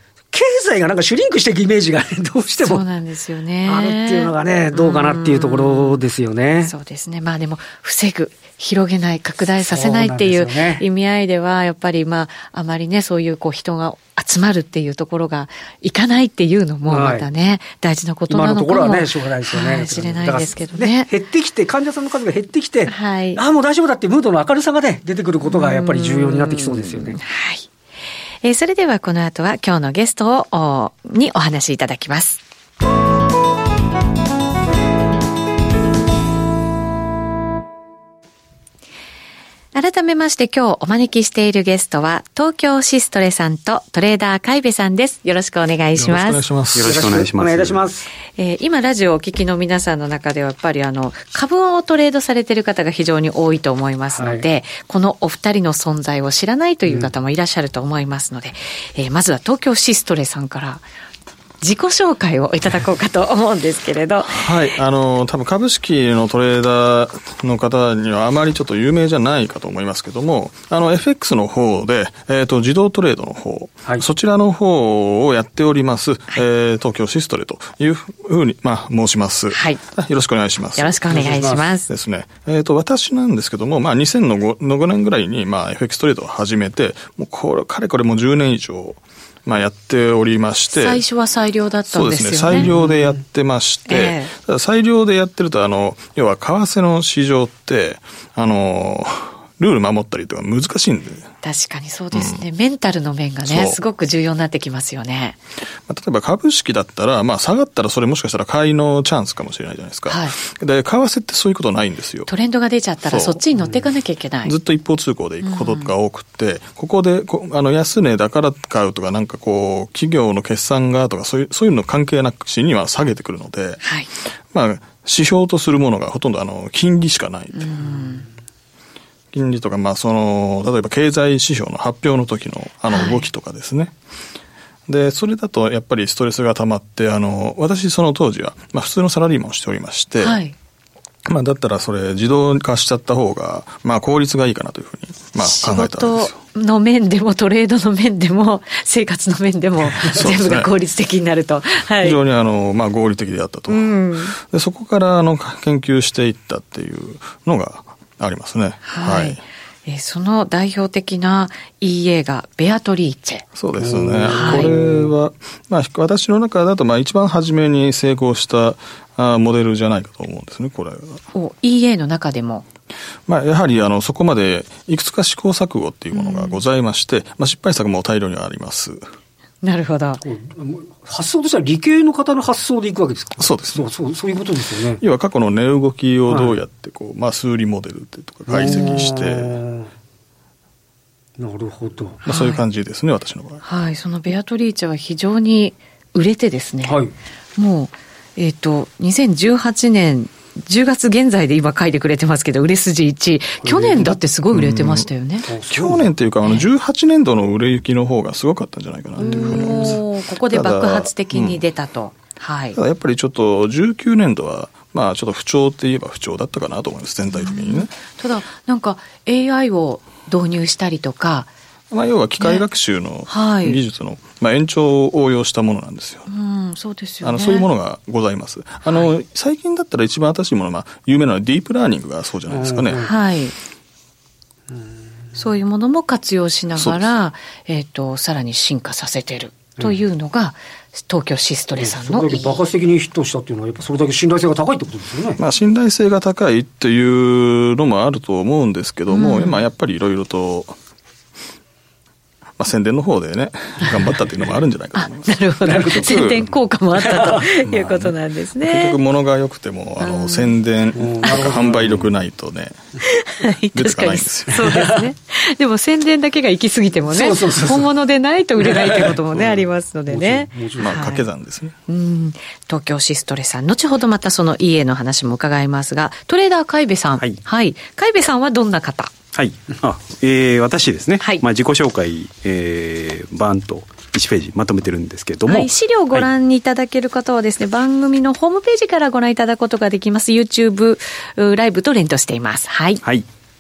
経済がなんかシュリンクしていくイメージがね、どうしてもそうなんですよね。あるっていうのがね、どうかなっていうところですよね。そうですね。まあでも、防ぐ、広げない、拡大させないっていう意味合いでは、やっぱりまあ、あまりね、そういうこう人が集まるっていうところがいかないっていうのも、またね、大事なこと今なのかものところはね、しょうがないですよね。はい知れないですけどだからね。減ってきて、患者さんの数が減ってきて、はいああ、もう大丈夫だっていうムードの明るさがね、出てくることがやっぱり重要になってきそうですよね。はい。えーそれではこの後は今日のゲストを、おにお話しいただきます。改めまして今日お招きしているゲストは、東京シストレさんとトレーダー海部さんです。よろしくお願いします。よろしくお願いします。よろしくお願いします。お願いいたします。えー、今ラジオをお聞きの皆さんの中ではやっぱりあの、株をトレードされている方が非常に多いと思いますので、はい、このお二人の存在を知らないという方もいらっしゃると思いますので、うん、えー、まずは東京シストレさんから自己紹介をいただこうかと思うんですけれど。はい、あの、多分株式のトレーダーの方にはあまりちょっと有名じゃないかと思いますけども、あの、FX の方で、えっ、ー、と、自動トレードの方、はい、そちらの方をやっております、はい、えー、東京シストレというふうに、まあ、申します。はい。よろしくお願いします。よろしくお願いします。ですね。えっ、ー、と、私なんですけども、まあ、2000の 5, の5年ぐらいに、まあ、FX トレードを始めて、もう、これ、かれこれもう10年以上、まあ、やっておりまして。最初は裁量だったんですよね。そうですね。裁量でやってまして、えー、裁量でやってると、あの、要は為替の市場って、あの、ルール守ったりとか難しいんで。確かにそうですね。うん、メンタルの面がね、すごく重要になってきますよね。まあ、例えば株式だったら、まあ下がったらそれもしかしたら買いのチャンスかもしれないじゃないですか。はい。で、為替ってそういうことないんですよ。トレンドが出ちゃったらそっちに乗っていかなきゃいけない。うん、ずっと一方通行で行くことが多くて、うん、ここでこ、あの、安値だから買うとか、なんかこう、企業の決算がとか、そういう、そういうの関係なくしには下げてくるので、はい。まあ、指標とするものがほとんどあの、金利しかない。うん金利とか、まあ、その、例えば経済指標の発表の時のあの動きとかですね。はい、で、それだとやっぱりストレスが溜まって、あの、私その当時は、まあ普通のサラリーマンをしておりまして、はい、まあだったらそれ自動化しちゃった方が、まあ効率がいいかなというふうに、まあ考えたんですよ。の面でもトレードの面でも 生活の面でも 全部が効率的になると、はい、非常にあの、まあ、合理的であったと、うん、でそこからあの研究していったっていうのがありますね。はい、はいえー、その代表的な EA がベアトリーチェ。そうですね。はい、これは、まあ、私の中だと、まあ、一番初めに成功したあモデルじゃないかと思うんですね、これは。お EA の中でも。まあ、やはりあのそこまでいくつか試行錯誤っていうものがございまして、うん、まあ、失敗作も大量にあります。なるほど。発想としては理系の方の発想でいくわけですか？そうです、そうそうそういうことですよね。要は過去の値動きをどうやってこう、はい、まあ数理モデルってとか解析して。なるほど。まあそういう感じですね、はい、私の場合。はい、そのベアトリーチェは非常に売れてですね。はい。もう、えっ、ー、と、2018年10月現在で今書いてくれてますけど、売れ筋1位。去年だってすごい売れてましたよね。去年というか、あの、18年度の売れ行きの方がすごかったんじゃないかなというふうに思います。ここで爆発的に出たと。はい。やっぱりちょっと19年度は、まあちょっと不調って言えば不調だったかなと思います、全体的にね。ただ、なんか AI を導入したりとか、まあ、要は機械学習の技術の、まあ、延長を応用したものなんですよ。うん、そうですよ、ね、あのそういうものがございます。あの、はい、最近だったら一番新しいものは、まあ、有名なのはディープラーニングがそうじゃないですかね。はい。そういうものも活用しながら、えっ、ー、と、さらに進化させてるというのが、うん東京シストレさんの、それだけ爆発的にヒットしたっていうのは、やっぱそれだけ信頼性が高いってことですよね。まあ、信頼性が高いっていうのもあると思うんですけども、うん、今やっぱりいろいろとまあ、宣伝の方でね、頑張ったっていうのもあるんじゃないかと思います。なるほど。宣伝効果もあったということなんですね。結局物が良くても、あの、宣伝、販売力ないとね、出てかないんですよ。そうですね。でも宣伝だけが行き過ぎてもね、本物でないと売れないってこともね、ありますのでね。まあ、掛け算ですね。うん。東京シストレさん、後ほどまたその EA の話も伺いますが、トレーダー海部さん。はい。はい。海部さんはどんな方？はい。あ、えー、私ですね。はい。まあ、自己紹介、えー、バーンと1ページまとめてるんですけれども、はい、資料をご覧いただける方はですね、はい、番組のホームページからご覧いただくことができます YouTube ライブと連動しています。はい。はい。